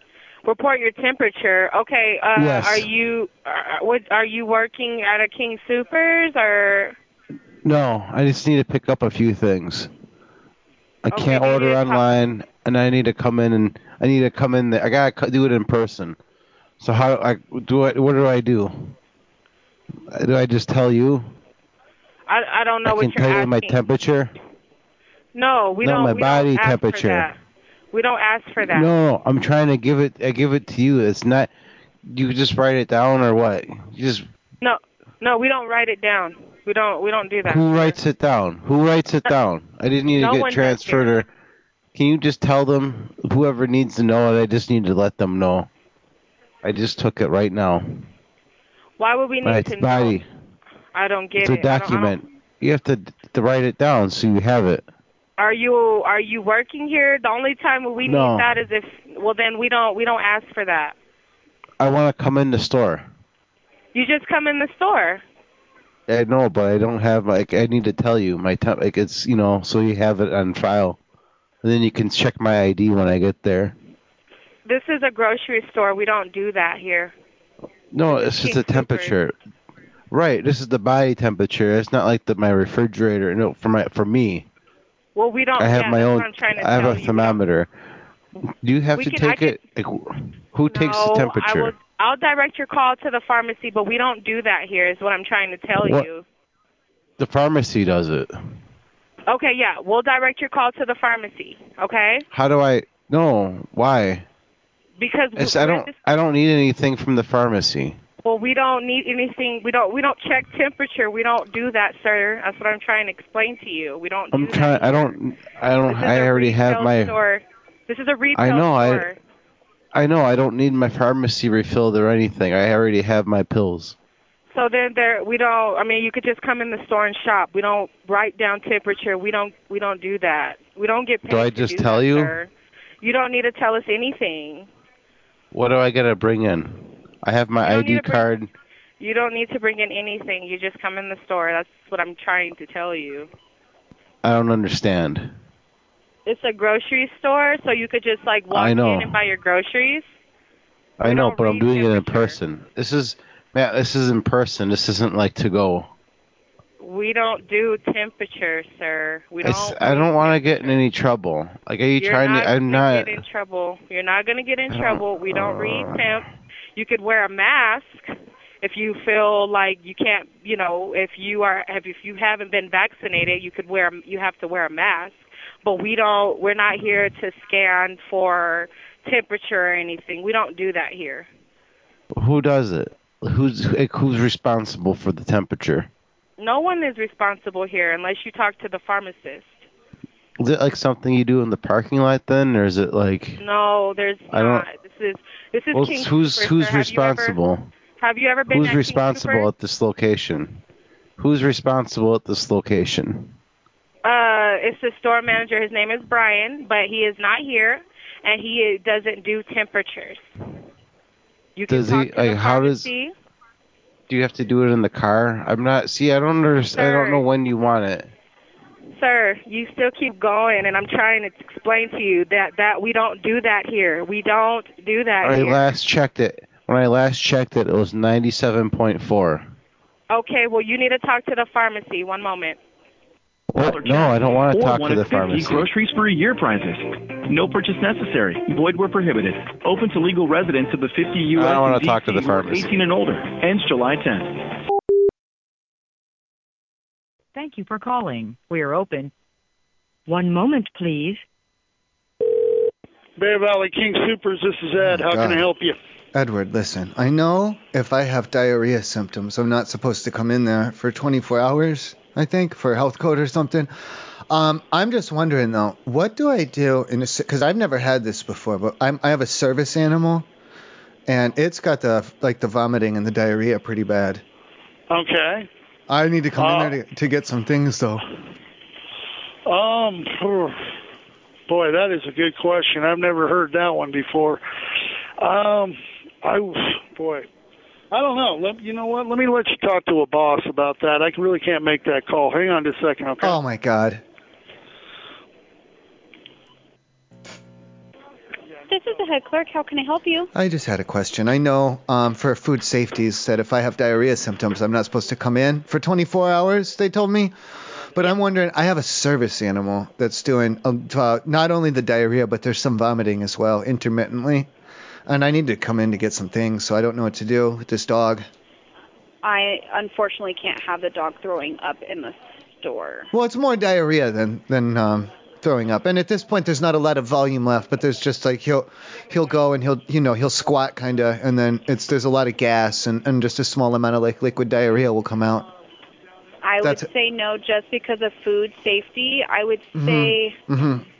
Report your temperature. Okay. Uh, Yes. Are you are, what, are you working at a King Supers or? No, I just need to pick up a few things. I can't order online, and I need to come in and I need to come in there. I gotta co- do it in person. So how do I do? I, what do I do? Do I just tell you? I I don't know I what can you're tell you asking. my temperature. No, we No, don't. my we body don't ask For temperature. that. We don't ask for that. No, I'm trying to give it. I give it to you. It's not. You just write it down or what? You just No, no, we don't write it down. We don't. We don't do that. who writes it down? Who writes it down? I didn't need No one to get does transferred or. Can you just tell them whoever needs to know it? I just need to let them know. I just took it right now. Why would we need My to? body. I don't get It's it. a I don't- I don't- document. You have to, to write it down so you have it. Are you are you working here? The only time we No. need that is if well then we don't we don't ask for that. I want to come in the store. You just come in the store. I know, but I don't have like I need to tell you my temp. Like it's you know so you have it on file, and then you can check my ID when I get there. This is a grocery store. We don't do that here. No, it's just the temperature. Right, this is the body temperature. It's not like the my refrigerator. No, for my for me, Well, we don't. I have Oh, yeah, my that's own. What I'm trying to I have tell a you. thermometer. Do you have We to can- I take it? Like, wh- who takes the No, temperature? I will, I'll direct your call to the pharmacy, but we don't do that here. Is what I'm trying to tell What? you. The pharmacy does it. Okay, yeah, we'll direct your call to the pharmacy. Okay, How do I? No, why? because we- It's, I we're don't. I don't need anything from the pharmacy. Well, we don't need anything. We don't. We don't check temperature. We don't do that, sir. That's what I'm trying to explain to you. We don't. I'm do trying. I don't. I don't. I already have retail my. Store. This is a retail I know, I- store. I know. I don't need my pharmacy refilled or anything. I already have my pills. So then there. We don't. I mean, you could just come in the store and shop. We don't write down temperature. We don't. We don't do that. We don't get paid. Do to I just do tell that, you? sir. You don't need to tell us anything. What do I gotta bring in? I have my ID card. You don't need to bring in anything. You just come in the store. That's what I'm trying to tell you. I don't understand. It's a grocery store, so you could just like walk I know. in and buy your groceries. I know, but I'm doing it in person. This is, Matt. This is in person. This isn't like to go. We don't do temperature, sir. We don't. It's. I don't want to get in any trouble. Like, are you You're trying not to? gonna I'm not. get in trouble. You're not gonna get in I don't- trouble. We don't read temp. You could wear a mask if you feel like you can't. You know, if you are, if if you haven't been vaccinated, you could wear. You have to wear a mask. But we don't. We're not here to scan for temperature or anything. We don't do that here. Who does it? Who's like, who's responsible for the temperature? No one is responsible here unless you talk to the pharmacist. Is it like something you do in the parking lot then, or is it like? No, there's I don't- not. This is this is Well, King who's Supers, who's sir. Have you ever- responsible? Have you ever been Who's at King responsible at this location? Who's responsible at this location? Supers? Uh, it's the store manager. His name is Brian, but he is not here, and he doesn't do temperatures. does he like how does See? do you have to do it in the car? I'm not see I don't understand I Sir. don't know when you want it. Sir, you still keep going, and I'm trying to explain to you that that we don't do that here. We don't do that I here. last checked it. When I last checked it it was ninety seven point four. Okay, well you need to talk to the pharmacy. One moment. No, I don't want to Or talk one to of the 50 pharmacy. groceries for a year prizes. No purchase necessary. Void where prohibited. Open to legal residents of the 50 U.S. I don't wanna and talk to DC the who are pharmacy. 18 and older. Ends July 10th. Thank you for calling. We are open. One moment, please. Oh, Bear Valley King Supers, this is Ed. How can I help you? Edward, listen. I know if I have diarrhea symptoms, I'm not supposed to come in there for 24 hours, I think, for a health code or something. Um, I'm just wondering, though, what do I do in a, because I've never had this before, but I'm, I have a service animal and it's got the, like, the vomiting and the diarrhea pretty bad. Okay. I need to come in there to, to get some things, though. Um, phew. boy, that is a good question. I've never heard that one before. Um, I, boy, I don't know. Let, you know what? Let me let you talk to a boss about that. I really can't make that call. Hang on just a second, okay? Oh, my God. This is the head clerk. How can I help you? I just had a question. I know um, for food safety said if I have diarrhea symptoms, I'm not supposed to come in for 24 hours. They told me, but I'm wondering. I have a service animal that's doing uh, not only the diarrhea, but there's some vomiting as well intermittently, and I need to come in to get some things. So I don't know what to do with this dog. I unfortunately can't have the dog throwing up in the store. Well, it's more diarrhea than than um, throwing up. And at this point, there's not a lot of volume left, but there's just like he'll he'll go and he'll you know he'll squat kind of, and then it's there's a lot of gas and and just a small amount of like liquid diarrhea will come out. I That's- would say no just because of food safety. I would Mhm. say hmm